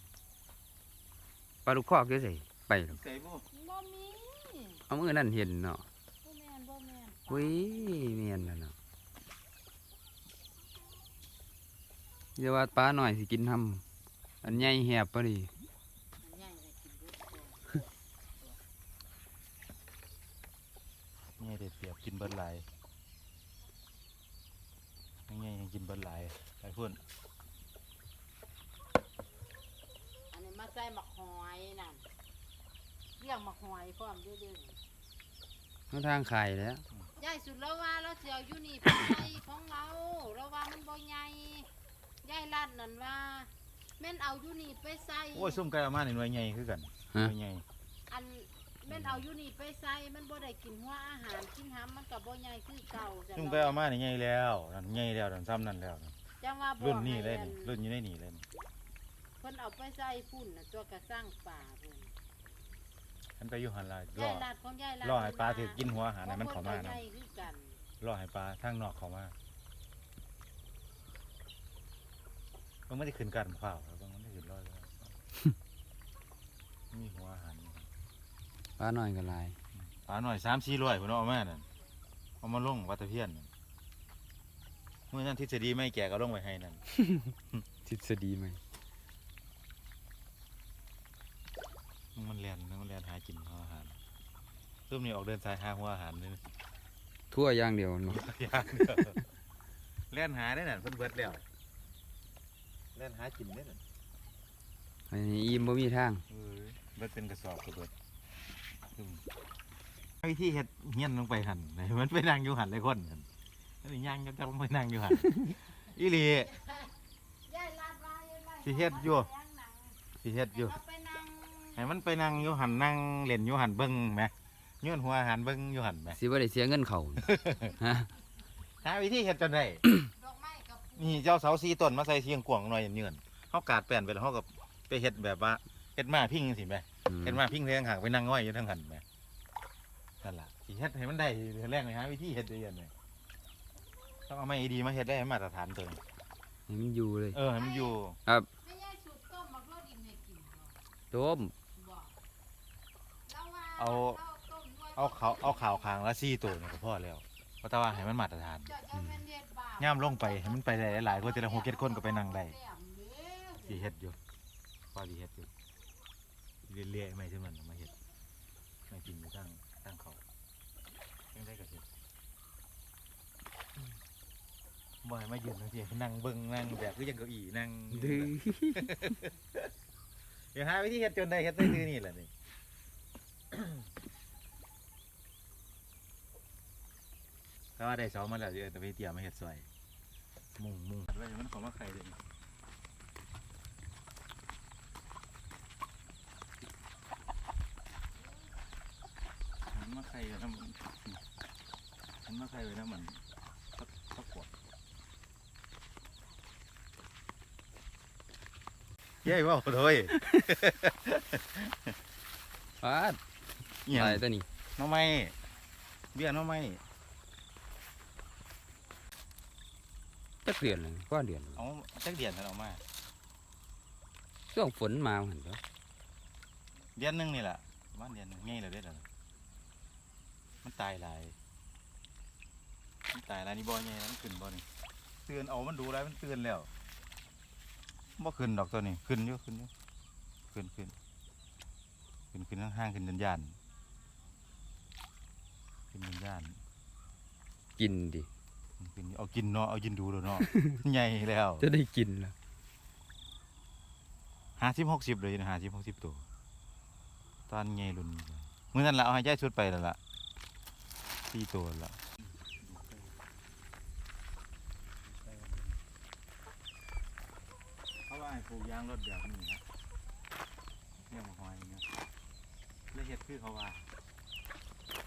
ปลาลูกคอกอยู่ไสไปแล้วำไก่บ่บ่มีเอามือนั่นเห็นเนาะบ่แม่นบ่แม่นอุ้ยเมียนแล้วเนาะ อย่าว่าปลาหน่อยสิกินทำอันใหญ่แหบพอดีมันใหญ่เลยกินเบิดก่อนนี่เด็ดเปรียบกินเบิดหลายยังไงยังกินเบิดหลายไปพุ่นอันนี้มาใส่หมักหอยนั่นเรียกหมักหอยพร้อมเด้อเด้อเอาทางขายแล้วใหญ่สุดแล้วว่าเราสิเอาอยู่นี่ไปใส่ของเราเราว่ามันบ่ใหญ่ ใหญ่ลัดนั่นว่าแม่นเอาอยู่นี่ไปใส่โอ้ยส้มไก่เอามาในหน่วยใหญ่คือกันหฮะ น่วยใหญ่อันแม่นเอาอยู่นี่ไปใส่มันบ่ได้กินหัวอาหารกินหำมันก็บ่ใหญ่คือเก่าจ้ะส้มไก่เอามาในใหญ่แล้วนั่นใหญ่แล้วนั่นซ้ำนั่นแล้วนั่นจังว่าบอกรุ่นนี้เลยให้นี่อัรุ่นอยู่ในนี่เลยนี่เพิ่นเอาไปใส่พุ่นน่ะตัวกระสร้างป่าเพิ่นฉันไปอยู่หันลายรยาอยลาดของยายลาดรอให้ปลาถือกินหัวอาหารให้มันเข้ามานะนะคือกัน รอให้ปลาทางนอกเข้ามา มันไม่ได้ขึ้นกันเปล่าแล้วมันไม่ได้ขึ้นรอดแล้วมีหัวอาหารอยู่ปลาหน่อยก็หลายปลาหน่อยสามสี่ร้อยผมเอามานั่นเอามาลงวัดตะเพียนนั่นเมื่อนั้นทฤษฎีไม่แก่ก็ลงไว้ให้นั่นทฤษฎีไหมมันเรียนมันเรียนหากินหัวอาหารตุ้มนี่ออกเดินสายหาหัวอาหารนี่ทั่วอย่างเดียวเนาะอย่างเดียวเล่นหาได้นั่นเพิ่นเบิดแล้วเล่นหากินได้นั่นอันนี้อิ่มบ่มีทางเออเบิดเป็นกระสอบก็เบิดตุ้มวิธีเฮ็ดเฮียนลงไปหันให้มันไปนั่งอยู่หันเลยคนหันแล้วนี่ย่างจังๆไปนั่งอยู่หัน อีหลียายลาดว่ายายลาสิเฮ็ดอยู่ สิเฮ็ดอยู่เราไปนั่งให้มันไปนั่งอยู่หันนั่งเล่นอยู่หันเบิ่งแหมย้อนหัวหันเบิ่งอยู่หันแหมสิบ่ได้เสียเงินเขา ฮะ หาวิธีเฮ็ดจนได้ดอกไม้กับ นี่เจ้าเสาสีต้นมาใส่เสียงกวางหน่อยเนื่อนเฮากาดแป้นไปแล้วเฮาก็ไปเฮ็ดแบบว่าเฮ็ดมาพิงจังซี่แหมอืมเฮ็ดมาพิงเทางห่างไปนั่งง่อยอยู่ทางหันแหมนั่นล่ะสิเฮ็ดให้มันได้เรื่องแรกเลยหาวิธีเฮ็ดได้ยังไงต้องเอาไม้ดีมาเฮ็ดได้ให้มาตรฐานตัวนี้ให้มันอยู่เลย เออให้มันอยู่ไม่ยายสูตรต้มมะพร้าวดินให้กินบ่ต้มบ่เราว่าเอารต้มด้วยเอาเขาเอาข่าวคางละ4ตัวนี่ก็พอแล้วเพราะแต่ว่าให้มันมาตรฐาน เจ้าจะเป็นเฮ็ดบาป ย่ามลงไปให้มันไปได้หลายๆคนแต่ละหกเจ็ดคนก็ไปนั่งได้แหลมเด้อสิเฮ็ดอยู่พอสิเฮ็ดอยู่เรื่อยๆไม่ใช่มันมาเฮ็ดไม่กินอยู่ตั้งตั้งเขายังได้ก็เฮ็ดบ่ให้มายืนจังซี่นั่งเบิ่งนั่งแบบคือยังเก้าอี้นั่งดื้อเดี๋ยวหาวิธีเฮ็ดจนได้เฮ็ดได้คือนี่แหละนี่ถ้าว่าได้สองมาแล้วเดี๋ยวจะไปเตรียมมาเฮ็ดซอย มุงมุงไว้มันของมาไข่เลยนี่มันมาไข่ไว้น้ำมันมาไข่ไว้น้ำมันสักสักขวดเย้ว่าโถ่ยปาดเอียงตายตัวนี้หน้อไม้เบี้ยหน้อไม้ จักเดือนเลยก็เดือนเลยเอาจักเดือนท่านเอามาช่วงฝนมาหันเด้อเดือนหนึงนี่แหละประมาณเดือนหนึงง่ายเลยเด้อเดี๋ยวนี้มันตายหลายมันตายหลายนี่บ่ใหญ่มันขึ้นบ่นี่เตือนเอามันดูแล้วมันเตือนแล้วบ่ขึ้นดอกตัวนี้ขึ้นอยู่ขึ้นอยู่ขึ้นขึ้นขึ้นขึ้นห้างๆขึ้นยันยันๆขึ้นยันยันกินดิ ๆขึ้นเอากินเนาะเอากินดูแล้วเนาะ ใหญ่แล้วจะได้กินแล้วห้าสิบหกสิบเลยนะห้าสิบหกสิบตัวตอนใหญ่รุ่นเมื่อนั้นละเอาให้ย่ายชุดไปแล้วล่ะสี่ตัวแล้วเขาว่าให้ปลูกยางรถแบบนี้นะเนี่ยมาหอยเนี่ยแล้วเห็ดคือเขาว่า